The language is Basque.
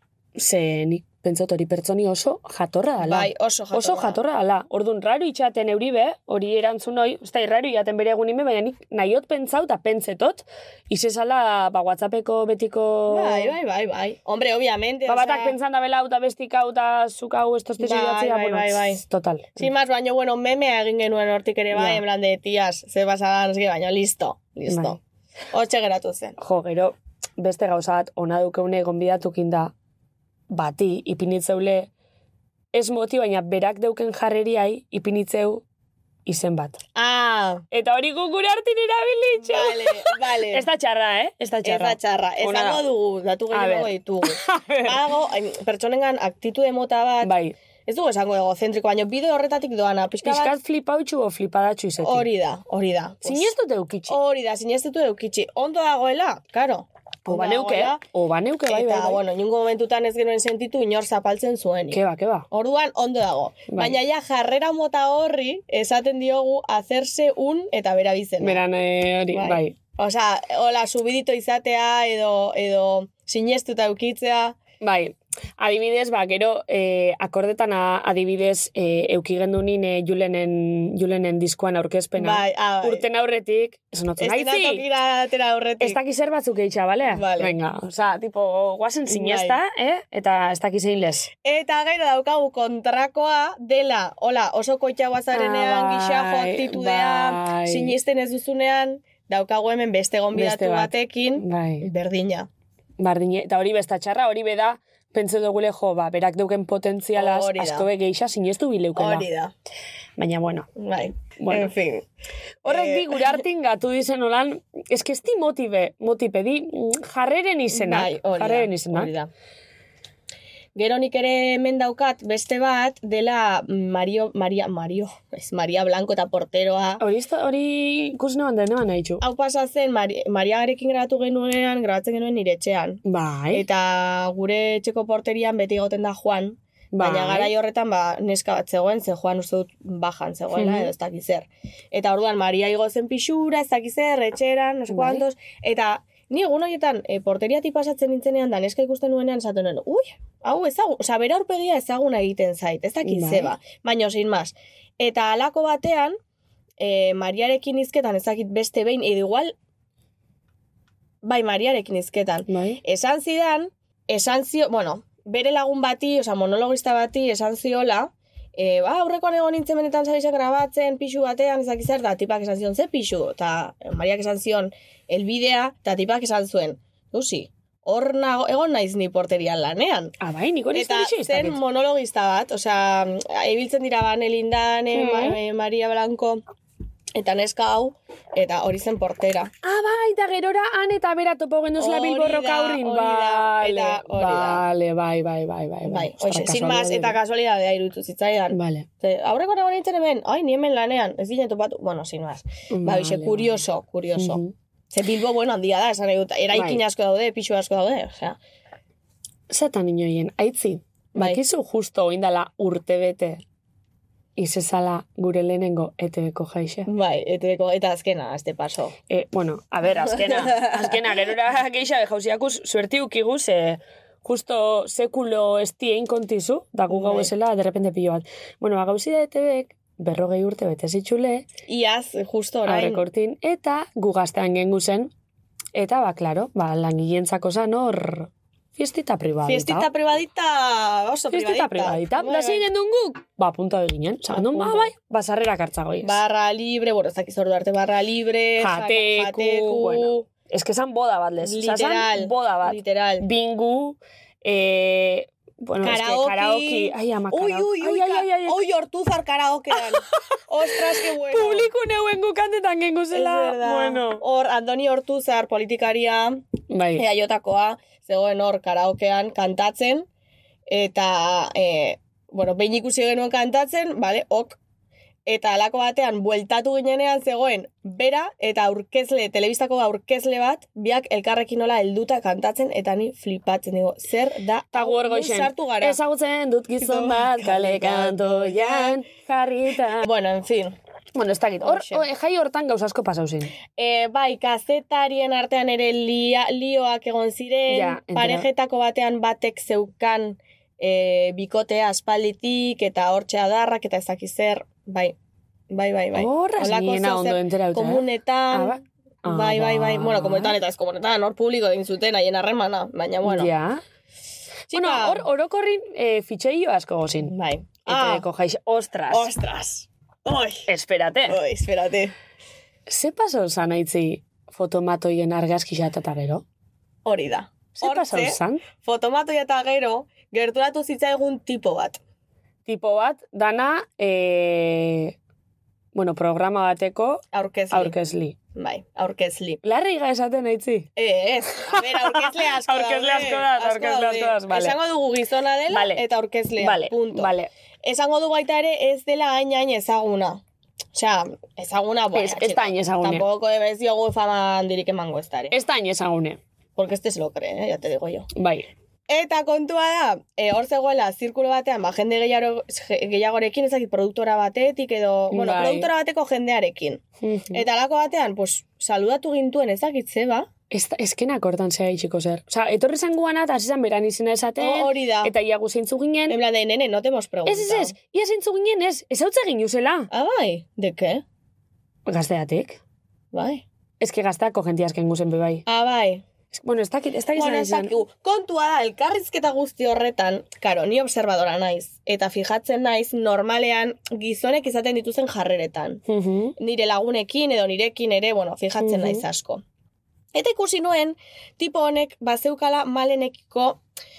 ze nik pentsot hori pertsoni oso jatorra dala. bai, oso jatorra. Oso jatorra dala. Orduan, raro itxaten euribe, hori erantzun hoi, ez da, raro jaten bere egun ime, baina nik nahiot pentsau eta pentsetot, izezala, ba, whatsappeko betiko... Bai, bai, bai, bai. Hombre, obviamente, Ba, osea, batak pentsan da bela hau, eta bestik hau, eta zuk hau, ez tozte Bai, bai, bueno, bai, bai. tz, total. Sin más, baino, bueno, memea egin genuen hortik ere bai, Ja. en plan de, tías, ze pasadan, no sé qué", baina, listo, listo. Bai. Hortxe geratu zen. Jo, gero, beste gauza bat, ona dukeune gonbidatukin da, bati, ipinitzeule, ez moti, baina berak deuken jarreriai, ipinitzeu izen bat. Ah, Eta hori guk gure hartin erabilitxo! vale, vale. Ez da txarra, eh? Ez da Bai. Ez txarra. da txarra. Ez Ona da. dugu, datu A gehiago ber. ditugu. Badago, hain, pertsonengan aktitude mota bat, Bai, ez dugu esango egozentriko, baina bide horretatik doana, pixka bat, pixkat flipautxu o flipadatxu izetik. Hori. hori da, hori da. Pues, Zinez dute eukitxi. Hori da, sinestetu eukitxi. Ondo dagoela, karo. Oba Ondo neuke, dagoela. oba neuke, bai, Eta, bai, bai. bueno, inungo momentutan ez genuen sentitu inor zapaltzen zuen. Keba, keba. Orduan ondo dago. Bai. Baina ja jarrera mota horri esaten diogu hacerse un eta bera bizena. Beran, eh, hori, Bai. bai. Osa, hola, subidito izatea edo, edo sinestuta eukitzea. Bai, Adibidez, ba, gero eh, akordetan a- adibidez eh, eukigen du nine Julenen, Julenen diskoan aurkezpena. Bai, ah, bai. Urten aurretik, esan otu, Ez dira naizi, tokira atera horretik. ez dakiz zer batzuk eitxa, bale? Vale. Bai. Venga, oza, tipo, guazen zinezta, eh? Eta ez dakiz egin lez. Eta gero daukagu kontrakoa dela, hola, oso koitxagoa zarenean, Ah, gisa bai, joatitudean, bai. sinisten ez duzunean, daukagu hemen beste gonbidatu Beste bat. batekin, Bai. berdina. Bardine, eta hori besta txarra, hori beda, pentsa dugule jo, ba, berak deuken potentzialaz, Hori da. asko be geisha sinestu bileukela. Hori da. Baina, bueno, Bai. Bueno. En fin. Horrek Eh, di gure hartin gatu izen olan, eske ez di motibe, motipe, di mm, jarreren izenak. Bai, hori da, jarreren izenak. hori da. Gero nik ere hemen daukat beste bat dela Mario, Maria, Mario, ez Maria Blanco eta porteroa. Hori, ez da- hori ikus neban da neban haitxu. Hau pasa zen Mari, Mariagarekin grabatu genuenean, grabatzen genuen nire etxean. Bai, Eta gure etxeko porterian beti goten da Juan, bai. baina garai horretan ba, neska bat zegoen, ze Juan uste dut bajan zegoela, Mhm. edo ez dakiz zer. Eta orduan Maria igo zen pixura, ez dakiz zer, etxeran, no sé Bai. cuantos, eta ni egun horietan e, porteriatik pasatzen nintzenean da neska ikusten nuenean esaten nuen, ui, hau ezagun, osea, bera aurpegia ezaguna egiten zait, ez dakiz Bai. zeba, baina sin más. Eta halako batean, e, Mariarekin izketan ez dakit beste behin, edo igual, bai, Mariarekin izketan. Bai. Esan zidan, esan zio, bueno, bere lagun bati, oza, monologista bati, esan ziola, e, ba, aurrekoan egon nintzen benetan zabizak grabatzen, pixu batean, ezak zer, da tipak esan zion, ze pixu, eta eh, Mariak esan zion, elbidea, eta tipak esan zuen, duzi, hor nago, egon naiz ni porterian lanean. Ah, bai, nik hori ez Eta da bitxo ez zen dakit. monologista bat, osea, ibiltzen dira ba, ban elindan, Mhm. eh, Maria Blanco, eta neska hau, eta hori zen portera. Ah, bai, da gerora han eta bera topo genduzla Hori bilborroka da, aurrin. hori da, Bale, eta hori da. bale, bai, bai, bai, bai. Bai, Ostra, hoxe, sin kasualidadea. más, eta kasualidadea iruditu zitzaidan. Bale. Ze, aurreko nago nintzen hemen, ai, ni hemen lanean, ez ginen topatu, bueno, sin más. Ba, bixe, Bale, kurioso, bale. kurioso. Mhm. Ze Bilbo, bueno, handia da, esan nahi dut, eraikin Bai. asko daude, pisu asko daude, osea. Zatan inoien, aitzi, Bai. bakizu justo oindala urte bete izezala gure lehenengo E etebeko jaixe. Bai, eteko, eta azkena, este paso. E, bueno, a ber, azkena, azkena, gerora geixa jauziakuz, suerti ukiguz, e, justo sekulo estien kontizu, da gu gau Bai. esela, derrepende pilo bat. Bueno, ba, gauzi da etebek, berrogei urte bete zitxule, Iaz, justo orain. aurrekortin, eta gu gaztean gengu zen, eta ba, klaro, ba, langilentzako zan hor, fiestita privada. Fiestita privadita, oso Fiestita privadita. privadita. Bai, Da bai. zinen duen guk? Ba, punta eginen. Osa, Ba, non, ba, punta. Ba. bai, basarrera kartzago ez. Barra libre, bueno, ez dakiz ordu arte, barra libre, jaka- Jateku, jateku, bueno, Ez que zan boda bat, lez. Osa, literal, zan boda bat. literal. Bingu, eh, bueno, Karaoke. es que karaoke. Ai, ama, Uy, karaoke. uy, uy, ai, ai, ai, ai. uy, hortuzar karaokean. Ostras, qué bueno. Publiko neuen gukantetan gengu Es zela. verdad. Bueno. Hor, Andoni Hortuzar politikaria, Bai. eaiotakoa, zegoen hor karaokean kantatzen, eta, e, bueno, behin ikusi genuen kantatzen, bale, ok, eta alako batean bueltatu ginenean zegoen bera eta aurkezle, telebistako aurkezle bat, biak elkarrekin nola helduta kantatzen, eta ni flipatzen digo, zer da, Eta gu hor nun goixen. sartu gara. Bai. Ezagutzen dut gizon bat, kale kantoian, jarrita. Bueno, en fin. Bueno, ez dakit. Hor, Hoxe. o- jai hortan gauz asko pasau zen. E, bai, kazetarien artean ere lia, lioak egon ziren, Ja, entera. parejetako batean batek zeukan e, bikotea aspalditik, eta hortxe adarrak, eta ez dakiz zer, bai, bai, bai, bai. Horra ez Holako niena zeo ondo zer enterauta. Oh, eh? Komunetan, Ah, ba- Ah, bai, bai, bai, bai. bueno, komunetan eta ez komunetan, hor publiko egin zuten, haien harremana, baina, bueno. Ja. Txika, Bueno, hor orokorrin eh, fitxeio asko gozin. bai. Ah. Ah, Eteko jaiz, ostras. ostras, oi, Esperate. oi, espérate. Ze paso zan aitzi fotomatoien argazki xata eta gero? Hori da. Ze paso Hortxe. zan? Fotomato eta gero, gerturatu zitzaigun tipo bat. Tipo bat, dana, eh, bueno, programa bateko Aurkezle. aurkezli. Bai, aurkezli. Larri ga esaten aitzi. Eh, ez. A ber, aurkezle asko Aurkezle daude, asko daz, aurkezle asko daude. daz, vale. Esango dugu gizona dela Vale. eta aurkezlea, Vale, punto. vale. Esango du baita ere ez dela hain hain ezaguna. Osea, ezaguna, bueno, Ez- ez da hain ezagune. Tampoco ez diogu fama handirik emango ez dare. Ez da inezagune. Porque este se lo cree, eh, ya te digo yo. Bai. Eta kontua da, eh, hor zegoela zirkulo batean, ba, jende gehiago, gehiagorekin, ezakit produktora batetik edo, bueno, Bai. Mm. Hm. produktora bateko jendearekin. Eta alako batean, pues, saludatu gintuen ezakitze, ba, Ez, ezkenak hortan zea itxiko zer. Osa, etorri zen guana, eta zizan beran izena esate, O- Hori da. eta ia zeintzu ginen. En plan de, nene, no te hemos preguntado. Ez, ez, ez, ia zeintzu ginen, ez, ez hau ginuzela. Ah, bai. De qué? Gazteatik. Bai. Ez que gazteako jentiaz kengu zen bebai. Ah, bai. Ez- Bueno, ez dakit, ez Bai, dakit Bueno, zan ez izan. dakigu. Kontua da, elkarrizketa guzti horretan, karo, ni observadora naiz. Eta fijatzen naiz, normalean gizonek izaten dituzen jarreretan. Mhm. Nire lagunekin edo nirekin ere, bueno, fijatzen Mhm. naiz asko. Eta ikusi nuen, tipo honek bazeukala malenekiko